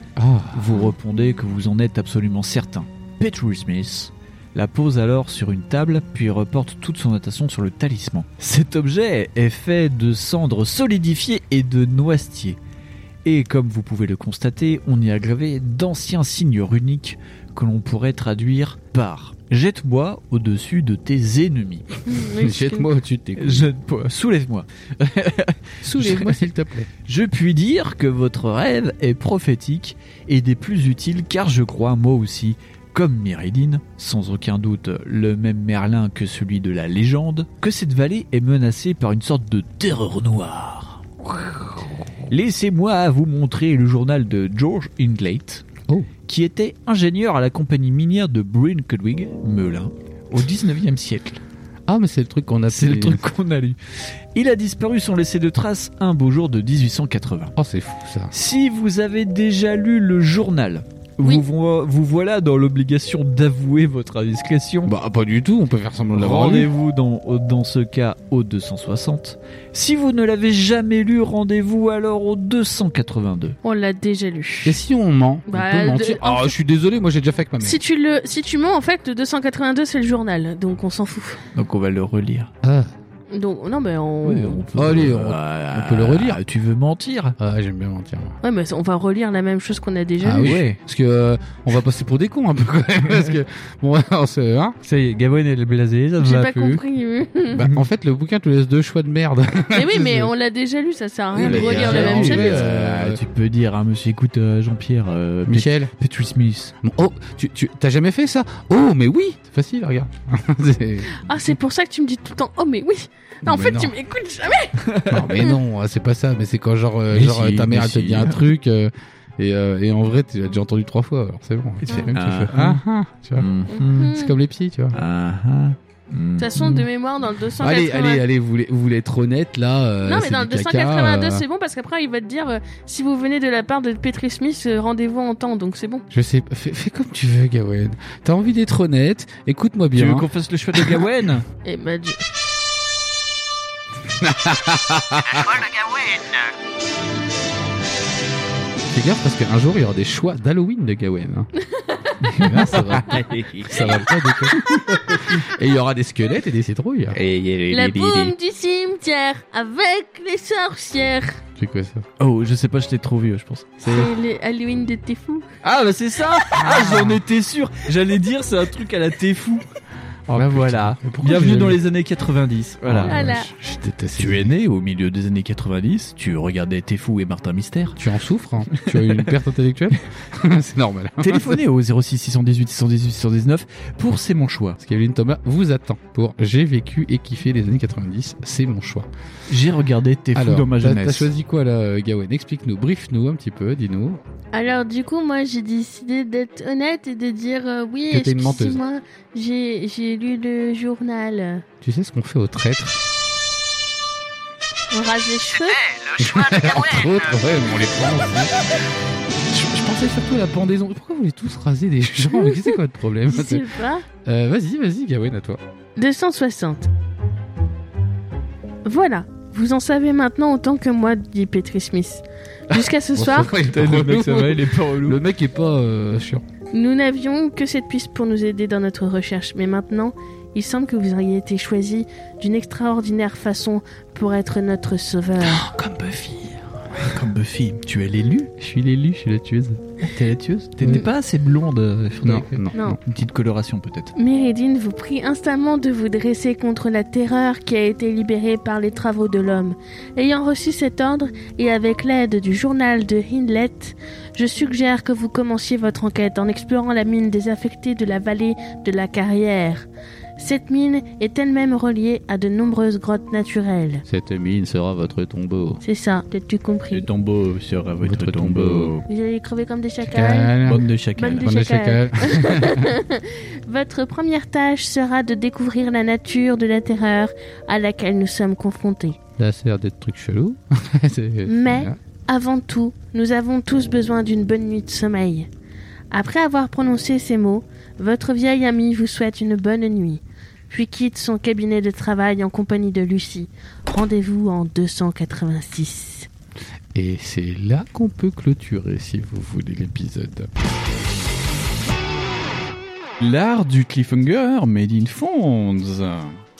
Ah. Vous répondez que vous en êtes absolument certain. Petrie Smith la pose alors sur une table, puis reporte toute son attention sur le talisman. Cet objet est fait de cendres solidifiées et de noisetiers. Et comme vous pouvez le constater, on y a gravé d'anciens signes runiques que l'on pourrait traduire par Jette-moi au-dessus de tes ennemis. Jette-moi au-dessus de tes couilles. Jette-moi, soulève-moi. Soulève-moi, s'il te plaît. Je puis dire que votre rêve est prophétique et des plus utiles car je crois, moi aussi, comme Myridine, sans aucun doute le même Merlin que celui de la légende, que cette vallée est menacée par une sorte de terreur noire. Laissez-moi vous montrer le journal de George Inglate, Oh. qui était ingénieur à la compagnie minière de Bryn Cudwig, Melun, au 19e siècle. Ah, mais c'est le truc qu'on a C'est le fait- truc qu'on a lu. Il a disparu sans laisser de traces un beau jour de 1880. Oh, c'est fou, ça. Si vous avez déjà lu le journal, Oui. vous, vo- vous voilà dans l'obligation d'avouer votre indiscrétion. Bah, pas du tout, on peut faire semblant de l'avoir lu. Rendez-vous dans, dans ce cas au 260. Si vous ne l'avez jamais lu, rendez-vous alors au 282. On l'a déjà lu. Et si on ment On Bah, peut de- mentir. en Ah, fait- je suis désolé, moi j'ai déjà fait avec ma mère. Si tu le, si tu mens, en fait, le 282 c'est le journal, donc on s'en fout. Donc on va le relire. Ah, Donc non, mais on. peut- Allez, on- Ah, on peut le relire. Tu veux mentir ah, j'aime bien mentir. moi. Ouais, mais on va relire la même chose qu'on a déjà Ah lu. oui. Ouais. Parce que euh, on va passer pour des cons un peu quand même. Parce que bon, alors, c'est- hein Ça y est, Gawain est blasé, ça ne J'ai va pas plus. compris. Bah, en fait, le bouquin te laisse deux choix de merde. mais oui, mais on l'a déjà lu, ça sert à rien Oui, de mais relire il le y a même un chapitre. anglais, euh, tu peux dire, hein, monsieur, écoute, euh, Jean-Pierre, euh, Michel, Pet- Petrie Smith. bon, oh, tu, tu t'as jamais fait ça Oh, mais oui, c'est facile, regarde. C'est- Ah, c'est pour ça que tu me dis tout le temps. Oh, mais oui. Ah, en Mais fait, non. tu m'écoutes jamais. Non, mais non, ah, c'est pas ça. Mais c'est quand genre, euh, Mais genre si, ta mère mais elle te si. dit un truc euh, et, euh, et en vrai tu l'as déjà entendu trois fois. Alors c'est bon. Et tu C'est fais, même, tu ah, fais, ah, ah, tu vois. hum, Mhm. Hmm, C'est comme les pieds, tu vois. Ah, De toute façon, de mémoire, dans le Allez, 282. allez, allez, vous voulez, vous voulez être honnête là euh, non, mais c'est dans le du caca, 282, euh, c'est bon parce qu'après, il va te dire euh, si vous venez de la part de Petri Smith, euh, rendez-vous en temps, donc c'est bon. Je sais, pas, fais, fais comme tu veux, Gawen. T'as envie d'être honnête, écoute-moi bien. fasse le choix de Gawen Et bah, du- Fais gaffe parce qu'un jour il y aura des choix d'Halloween de Gawen. hein. Et là, ça, va, ça va pas déconner. Et il y aura des squelettes et des citrouilles. la boum du cimetière avec les sorcières. C'est quoi ça Oh, je sais pas, je t'ai trop vieux, je pense. C'est les Halloween de Tefou. Ah, bah c'est ça Ah, j'en étais sûr J'allais dire, c'est un truc à la t'es fou. Oh, Bah putain. voilà. Mais pourquoi Bienvenue j'ai- dans les années 90. Voilà. Ah, Voilà. Je, je déteste. Tu es né au milieu des années 90, tu regardais T'es fou et Martin Mystère. Tu en souffres hein Tu as eu une perte intellectuelle C'est normal. Téléphonez au 06 618 618 619 pour C'est mon choix. Parce qu'Evelyne Thomas vous attend pour J'ai vécu et kiffé les années 90, c'est mon choix. J'ai regardé T'es fou Alors, dans ma t'as- t'as jeunesse. choisi quoi là, euh, Gawain Explique-nous, brief-nous un petit peu, dis-nous. Alors du coup, moi, j'ai décidé d'être honnête et de dire euh, oui. Que t'es une excuse-moi, menteuse. J'ai j'ai lu le journal. Tu sais ce qu'on fait aux traîtres On rase les cheveux. le choix de Entre autres, ouais, mais on les prend aussi. Je, je pensais surtout à la pendaison. Pourquoi vous voulez tous raser des gens Mais c'est quoi le problème Je sais pas. Euh, Vas-y, vas-y, Gawain, à toi. 260. Voilà, vous en savez maintenant autant que moi, dit Petri Smith. Jusqu'à ce soir, Oh. Le mec, ça va, il est pas relou. Le mec est pas euh, chiant. nous n'avions que cette piste pour nous aider dans notre recherche, mais maintenant, il semble que vous auriez été choisi d'une extraordinaire façon pour être notre sauveur. Comme Buffy. Comme Buffy. Tu es l'élu Je suis l'élu, je suis la tueuse. T'es la tueuse T'étais Ouais. pas assez blonde. euh, faudrait Non, que- Ah, non, Non. non. Une petite coloration peut-être. Méridine vous prie instamment de vous dresser contre la terreur qui a été libérée par les travaux de l'homme. Ayant reçu cet ordre et avec l'aide du journal de Hindlet, je suggère que vous commenciez votre enquête en explorant la mine désaffectée de la vallée de la carrière. Cette mine est elle-même reliée à de nombreuses grottes naturelles. Cette mine sera votre tombeau. C'est ça, peut-être tu compris. tombeau sera votre tombeau. Vous allez crever comme des chacals. Chacal. Bonne de chacal. Bonne de- Bonne chacal. chacal. Votre première tâche sera de découvrir la nature de la terreur à laquelle nous sommes confrontés. Là, ça a l'air des trucs chelous. C'est- Mais- Avant tout, nous avons tous besoin d'une bonne nuit de sommeil. Après avoir prononcé ces mots, votre vieil ami vous souhaite une bonne nuit, puis quitte son cabinet de travail en compagnie de Lucie. Rendez-vous en 286. Et c'est là qu'on peut clôturer, si vous voulez, l'épisode. L'art du cliffhanger made in Fonds.